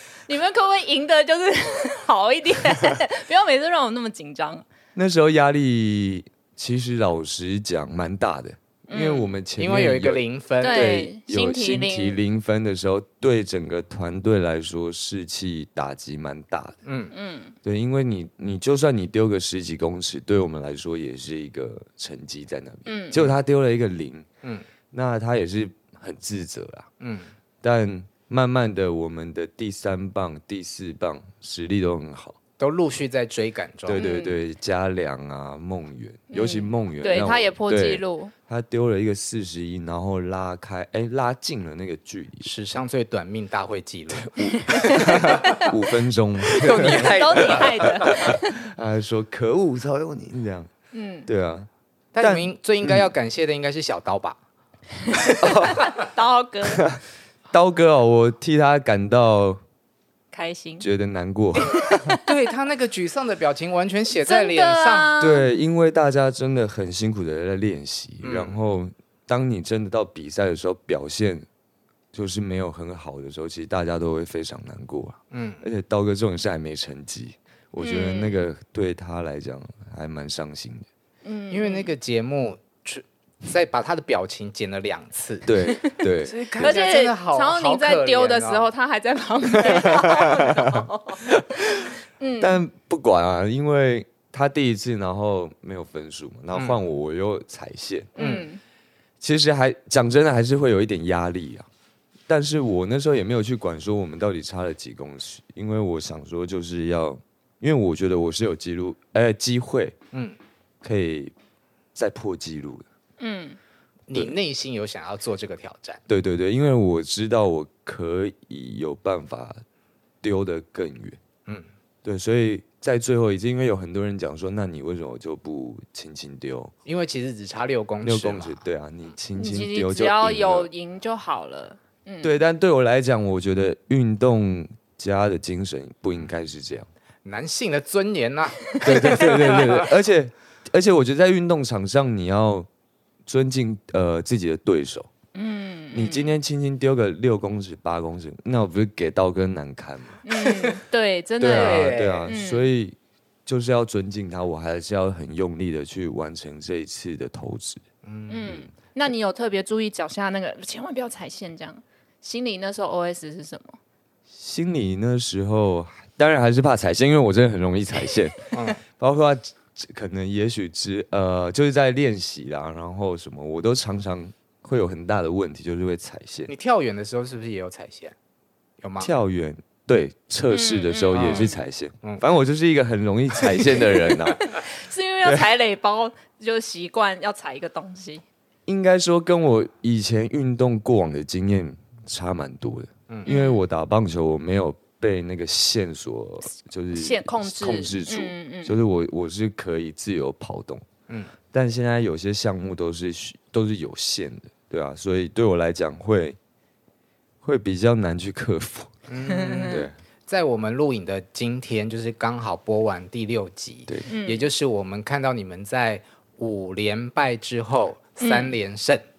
你们可不可以赢的就是 好一点？不要每次让我那么紧张。那时候压力其实老实讲蛮大的，因为我们前面嗯因为有一个零分，对对有新新题题零零分的时候，对整个团队来说士气打击蛮大的。嗯嗯，对，因为你你就算你丢个十几公尺，对我们来说也是一个成绩在那边。嗯结果他丢了一个零，嗯嗯，那他也是很自责啊。嗯但慢慢的，我们的第三棒、第四棒实力都很好。都陆续在追赶中。对对对，嘉良啊，梦远，尤其梦远，嗯对，让他我也 破对纪录，他丢了一个四十一，然后拉开，哎，拉近了那个距离，史上最短命大会纪 录，五分钟。 都 你 害都你害的。他还说：“可恶，操用你这样。”嗯，对啊，但你们应最应该要感谢的应该是小 刀吧？刀哥刀哥哦，我替他感到开心，觉得难过。对他那个沮丧的表情完全写在真脸的上。啊，对，因为大家真的很辛苦的在练习，然后当你真的到比赛的时候，表现就是没有很好的时候，其实大家都会非常难过啊。嗯嗯，而且刀哥这种事还没成绩，我觉得那个对他来讲还蛮伤心的。嗯因为那个节目只再把他的表情剪了两次，对对，所以看而起来真且的好。曹宁好可在丢的怜时哦候，，他还在旁边。但不管啊，因为他第一次，然后没有分数嘛，然后换我，我又踩线。嗯，其实还讲真的，还是会有一点压力啊。但是我那时候也没有去管说我们到底差了几公尺，因为我想说就是要，因为我觉得我是有记录，哎、机会，嗯嗯，可以再破纪录的。嗯嗯你内心有想要做这个挑战，对对对，因为我知道我可以有办法丢得更远，嗯，对，所以在最后一次，因为有很多人讲说，那你为什么就不轻轻丢因为其实只差六公尺，六公尺？，对啊，你轻你轻其丢实就只要赢了有嗯赢就好了。对，但对我来讲，我觉得运动家的精神不应该是这样。男性的尊严呐、对对对对对对，而且而且，我觉得在运动场上，你要尊敬呃自己的对手。嗯，你今天轻轻丢个六公尺、八公尺，那我不是给道哥难堪吗？嗯，对，真对的啊，耶对啊，嗯所以就是要尊敬他，我还是要很用力的去完成这一次的投掷。嗯，那你有特别注意脚下那个，千万不要踩线，这样。心里那时候 OS 是什么？心里那时候当然还是怕踩线，因为我真的很容易踩 线，嗯包括可能也许之呃就是在练习啦，然后什么我都常常会有很大的问题，就是会踩线。你跳远的时候是不是也有踩线？有吗？跳远对测试的时候也是踩线，嗯嗯反正我就是一个很容易踩线的人啊呐、是因为要踩垒包，就习惯要踩一个东西。应该说跟我以前运动过往的经验差蛮多的，因为我打棒球我没有被那个线索就是线控制控制住，嗯嗯就是我我是可以自由跑动，嗯，但现在有些项目都是需都是有限的，对啊，所以对我来讲会会比较难去克服， 对在我们录影的今天，就是刚好播完第六集，对，嗯也就是我们看到你们在五连败之后嗯三连胜，